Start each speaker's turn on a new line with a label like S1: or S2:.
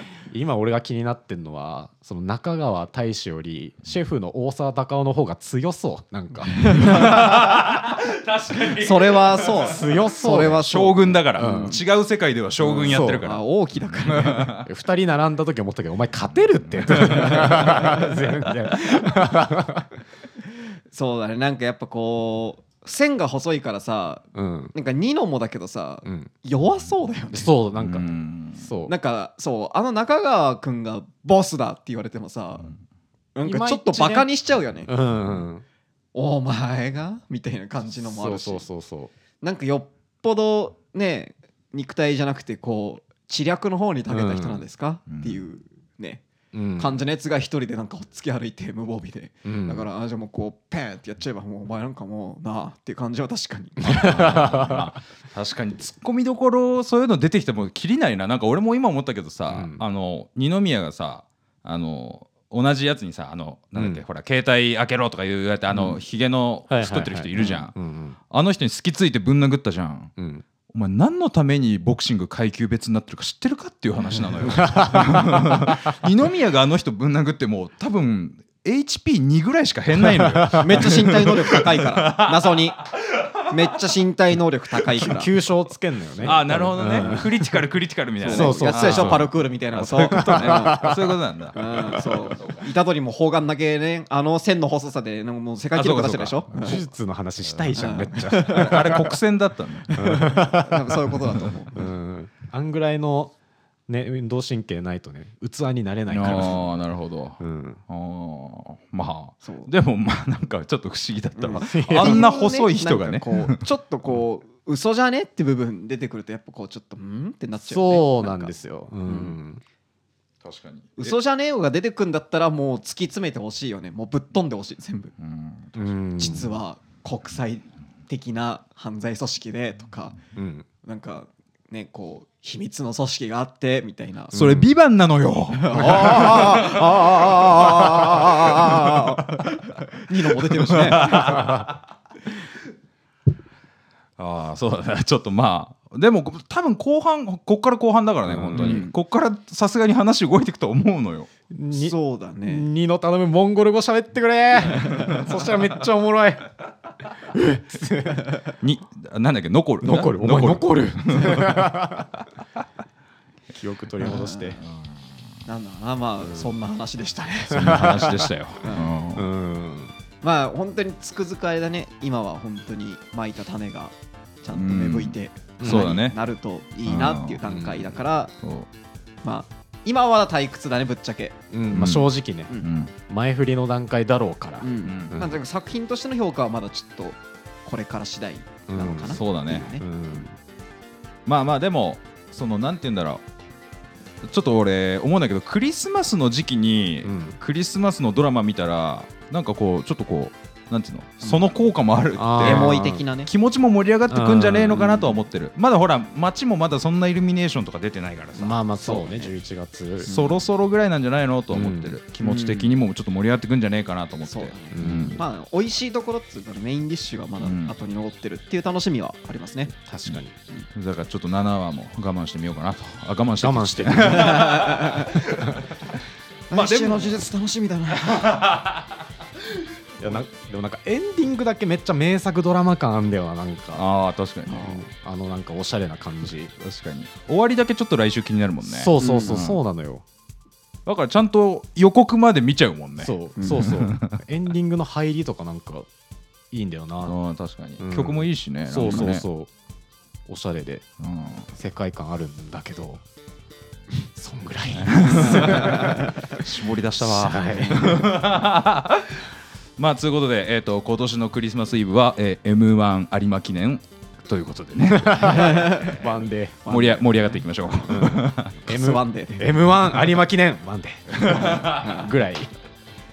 S1: 今俺が気になってんのはその中川大志よりシェフの大沢たかおの方が強そうなんか
S2: それはそう
S1: 強そう
S2: それは
S3: 将軍だから、
S1: うん
S3: 違う世界では将軍やってるから、
S2: あ大きだからね
S1: 2人並んだ時思ったけどお前勝てるって全然
S2: そうだねなんかやっぱこう線が細いからさ
S1: うん
S2: なんかニノもだけどさ
S1: うん
S2: 弱そうだよね
S1: そうなんか、
S3: うん
S1: そう
S2: なんかそうあの中川君がボスだって言われてもさなんかちょっとバカにしちゃうよね
S1: うんうん
S2: お前がみたいな感じのもあるし
S1: そうそうそう
S2: なんかよっぽどね肉体じゃなくてこう知略の方に長けた人なんですか、
S3: うん
S2: っていうね
S1: そう、うん、
S2: 患者のやつが一人でなんかおっつき歩いて無防備で、
S1: うん
S2: だからあじゃあもうこうペンってやっちゃえばもうお前なんかもうなあっていう感じは確 かに
S3: 確かにツッコミどころそういうの出てきてもきりないななんか俺も今思ったけどさ、
S1: うん
S3: あの二宮がさあの同じやつにさあのなんだっけ、
S1: うん
S3: ほら携帯開けろとか言われてあの、
S1: うん
S3: ひげの
S1: はいはいはい
S3: 太ってる人いるじゃん、
S1: うん
S3: あの人に好きついてぶん殴ったじゃん
S1: うんうん
S3: お前何のためにボクシング階級別になってるか知ってるかっていう話なの よ二宮があの人ぶん殴っても多分 HP2 ぐらいしか減んないのよ
S2: めっちゃ身体能力高いから謎にめっちゃ身体能力高いから
S1: 急所をつけんのよ ね
S3: ああなるほどね、
S1: うん
S3: クリティカルクリティカルみたいなね
S1: そうそう
S2: やってたでしょ
S1: そう
S2: パルクールみたいなこと
S3: そういうことねそういうことなんだ
S2: うん、そう虎取も砲丸投げねあの線の細さでなんかもう世界記録出してるでしょ
S1: 手術の話したいじゃ
S2: うん
S1: んめっちゃ
S3: あれ国選だったの
S2: 多分そういうことだと思う
S1: うんあんぐらいのね、運動神経ないとね器になれないからさ、
S3: ああなるほど、
S1: うん、
S3: ああまあ
S2: そう
S3: でもまあなんかちょっと不思議だったわ、
S1: うん
S3: あんな細い人がね
S2: 自分のなんかこうちょっとこう嘘じゃねって部分出てくるとやっぱこうちょっとうんってなっちゃうよね
S1: そうなんですすよ、う、
S2: うん
S3: 確かに
S2: 嘘じゃねえよが出てくんだったらもう突き詰めてほしいよねもうぶっ飛んでほしい全部
S3: うん
S1: うん
S2: 実、は国際的な犯罪組織でとか
S1: うん、
S2: なんかねこう秘密の組織があってみたいな
S3: それ「ビバンなのよ
S2: ニノも出てるしね
S3: ああそうだねちょっとまあでも多分後半ここっから後半だからね
S1: うん
S3: 本当に、
S2: うん
S3: こっからさすがに話動いていくと思うのよ
S1: に
S2: そうだね
S1: ニノ頼むモンゴル語喋ってく れそしたらめっちゃおもろい
S3: になんだっけ残る
S1: 残るお前
S3: 残る
S1: 記憶取り戻して
S2: なんだろうなまあそんな話でしたね
S3: そんな話でしたよ、うん
S1: うん
S2: まあ本当につくづくあれだね今は本当にまいた種がちゃんと芽吹いて、
S3: うんそうだね
S2: 花になるといいなっていう段階だから、
S3: そう
S2: まあ今は退屈だねぶっちゃけ、
S1: うんまあ、正直ね、
S2: う
S3: うん
S1: 前振りの段階だろうから、
S3: ん
S2: なんとなく作品としての評価はまだちょっとこれから次第なのかな、
S3: うんそうだね
S2: ってい
S1: うん
S3: まあまあでもそのなんて言うんだろうちょっと俺思うんだけどクリスマスの時期に
S1: うん
S3: クリスマスのドラマ見たらなんかこうちょっとこうなんていうのその効果もある
S1: あ
S2: エ
S1: ー
S3: っ
S2: モい的なね
S3: て気持ちも盛り上がってくんじゃねえのかなとは思ってるまだほら街もまだそんなイルミネーションとか出てないからさ、
S1: まあまあそうね
S2: そう
S1: 11月
S3: そろそろぐらいなんじゃないのと思ってる、気持ち的にもちょっと盛り上がってくんじゃねえかなと思って
S2: そうだね
S3: うん
S2: まあ美味しいところっつうかメインディッシュがまだ
S3: うん
S2: 後に残ってるっていう楽しみはありますね、
S1: 確かに
S3: だからちょっと7話も我慢してみようかなとあ我慢して
S1: 我慢してる
S3: まあでも
S2: 来週の呪術楽しみだな
S1: いやなでもなんかエンディングだけめっちゃ名作ドラマ感あんだよななんか
S3: ああ確かにね
S1: あのなんかおしゃれな感じ、
S3: 確かに終わりだけちょっと来週気になるもんね
S1: そうそうそう
S3: うん
S1: そうなのよ、
S3: だからちゃんと予告まで見ちゃうもんね
S1: そうそうそうエンディングの入りとかなんかいいんだよな、
S3: うん確かに、
S1: うん
S3: 曲もいいしね
S1: そうそう
S3: う、
S1: そうおしゃれで
S3: うん、
S1: 世界観あるんだ けどそんぐらい
S3: 絞り出した わ
S1: は
S3: まあということで、えー、と今年のクリスマスイブは、えー、m 1有馬記念 ということでね
S1: い ワンデー
S3: 盛りあ盛り上がっていきま しょう
S2: m 1で
S1: M1 有馬記念ワンデーぐらい